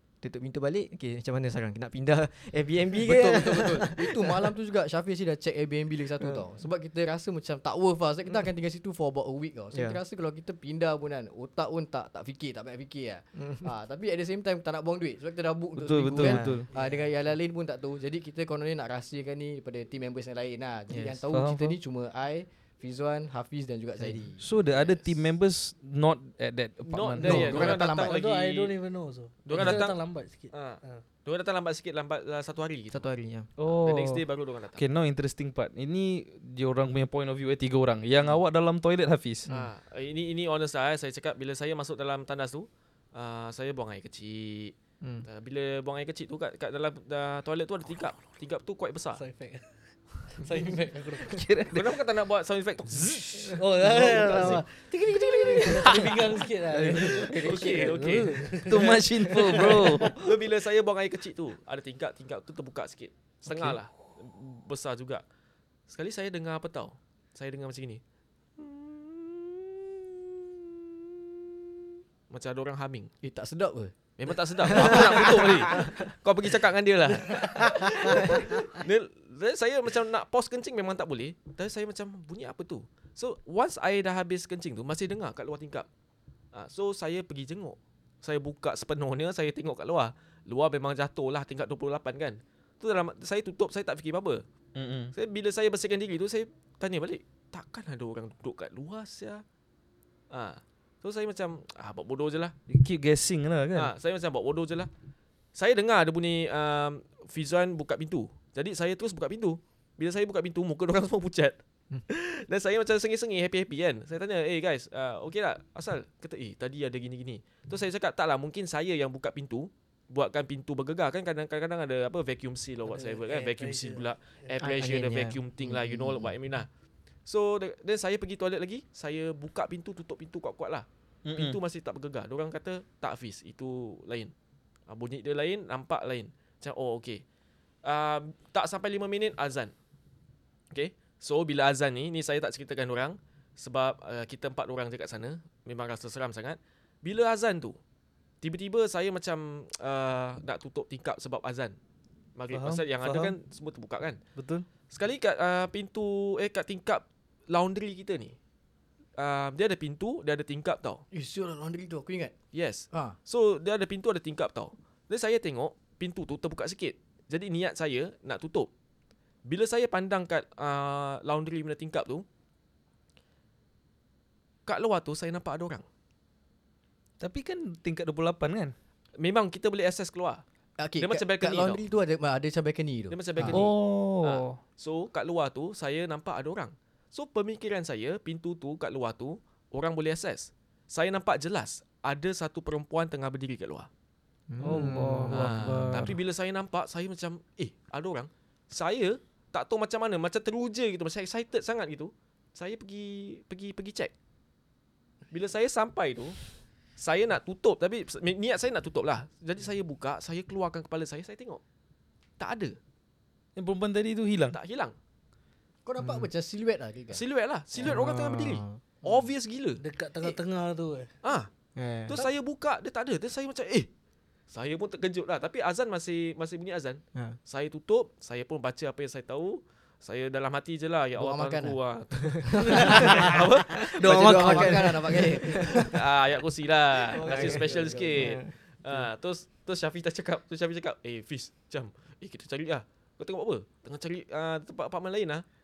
Tutup pintu balik Okay macam mana sekarang Nak pindah Airbnb ke Betul, betul, betul. Itu malam tu juga Syafiq sih dah check Airbnb lagi satu Ya. tau. Sebab kita rasa macam tak worth lah. Sebab Hmm. kita akan tinggal situ for about a week tau. So Ya. yeah. kita Yeah. rasa kalau kita pindah pun kan, otak pun tak tak fikir, tak banyak fikir lah. ha, tapi at the same time tak nak buang duit. Sebab kita dah book untuk Hmm. Betul, seminggu betul, kan. betul. Ha, dengan yang lain pun tak tahu. Jadi kita kononnya nak rahsiakan ni daripada team members yang lain lah. Jadi yes. Yes. yang tahu Faham, cerita ni cuma I, Fizwan, Hafiz dan juga Zaidi. So the other team members not at that apartment. there No. yet. Dorang datang lambat. lagi. Although I don't even know so. Dorang Kita datang- datang lambat sikit. Ah. Ah. Diorang datang lambat sikit, lambat uh, satu hari gitu. Satu hari ya. Oh. The next day baru diorang datang. Okay, now interesting part. Ini dia orang punya point of view eh tiga orang. Yang awak dalam toilet Hafiz. Ah, ini ini honest lah eh. saya cakap bila saya masuk dalam tandas tu, uh, saya buang air kecil. Hmm. Uh, bila buang air kecil tu kat, kat dalam uh, toilet tu ada tingkap. Tingkap tu quite besar. Side effect. Side effect. aku dah- Kenapa kata nak buat sound effect tu? Zzz. Oh, ya, ya, ya, ya. Tiki tiki tiki tiki. Dia Pinggang sikit lah. okay, okay. Too much info, bro. So bila saya buang air kecil tu, ada tingkap, tingkap tu terbuka sikit. Setengah okay. lah. Besar juga. Sekali saya dengar apa tau? Saya dengar macam ni. Macam ada orang humming. Eh tak sedap ke? Memang tak sedap. Aku nak kutuk tadi. Kau pergi cakap dengan dia lah. Dia, dia, saya macam nak pause kencing memang tak boleh. Tapi saya macam bunyi apa tu? So once I dah habis kencing tu masih dengar kat luar tingkap. Ah, so saya pergi jenguk. Saya buka sepenuhnya, saya tengok kat luar. Luar memang jatuh lah tingkat 28 kan. Tu dalam saya tutup, saya tak fikir apa-apa. Mm-mm. Saya bila saya bersihkan diri tu saya tanya balik, takkan ada orang duduk kat luar sia? Ah. So saya macam ah buat bodoh je lah. You keep guessing lah kan. Ha, saya macam buat bodoh je lah. Saya dengar ada bunyi um, Fizwan buka pintu. Jadi saya terus buka pintu. Bila saya buka pintu, muka orang semua pucat. Dan saya macam sengih-sengih, happy-happy kan. Saya tanya, eh hey guys, uh, okey tak? Asal? Kata, eh tadi ada gini-gini. Terus saya cakap, tak lah mungkin saya yang buka pintu. Buatkan pintu bergegar kan kadang-kadang ada apa vacuum seal or whatsoever kan. air Vacuum seal pressure. pula. Air Ah, pressure, the again, yeah. vacuum thing lah. You know what I mean lah. So, the- then saya pergi toilet lagi. Saya buka pintu, tutup pintu kuat-kuat lah. Mm-mm. Pintu masih tak bergegar. Orang kata tak Hafiz, itu lain. Ah, bunyi dia lain, nampak lain. Macam oh okey. Ah, tak sampai 5 minit azan. Okay So bila azan ni, ni saya tak ceritakan orang sebab uh, kita empat orang je kat sana, memang rasa seram sangat. Bila azan tu, tiba-tiba saya macam uh, nak tutup tingkap sebab azan. Maghrib Faham, pasal yang ada kan faham. semua terbuka kan. Betul. Sekali kat uh, pintu eh kat tingkap laundry kita ni. Uh, dia ada pintu, dia ada tingkap tau. Eh siul lah laundry tu aku ingat. Yes. Ha. So dia ada pintu ada tingkap tau. Then saya tengok pintu tu terbuka sikit. Jadi niat saya nak tutup. Bila saya pandang kat uh, laundry punya tingkap tu kat luar tu saya nampak ada orang. Tapi kan tingkat 28 kan? Memang kita boleh access keluar. Okay, Dia kat- macam balcony Kat laundry tu ada ah, ada macam balcony tu. Dia macam Ha. balcony. Oh. So kat luar tu saya nampak ada orang. So pemikiran saya pintu tu kat luar tu orang boleh access. Saya nampak jelas ada satu perempuan tengah berdiri kat luar. Hmm. Oh, Allahuakbar. Ah, tapi bila saya nampak saya macam eh ada orang. Saya tak tahu macam mana macam teruja gitu macam excited sangat gitu. Saya pergi pergi pergi check. Bila saya sampai tu Saya nak tutup tapi s- ni- niat saya nak tutup lah. Jadi saya buka, saya keluarkan kepala saya, saya tengok. Tak ada. Yang perempuan tadi tu hilang. Tak hilang. Kau Hmm. nampak macam siluet lah kira. Siluet lah. Siluet orang tengah berdiri. Ah. Obvious gila. Dekat tengah-tengah tu eh. Hmm. Ah, Eh. Terus saya buka Dia tak ada Terus saya macam Eh Saya pun terkejut lah Tapi azan masih Masih bunyi azan Ha. Saya tutup Saya pun baca apa yang saya tahu Saya dalam hati je lah Ya Doa Allah makan Tuhanku lah. Apa? Doa makan. Doa makan lah nampak kali. ah, Ayat kursi lah Oh, Kasih okay, special okay, sikit ah, Terus Terus Syafiq tak cakap Terus Syafiq cakap Eh Fiz Jam Eh kita cari lah Kau tengok apa Tengah cari ah, tempat apartmen lain lah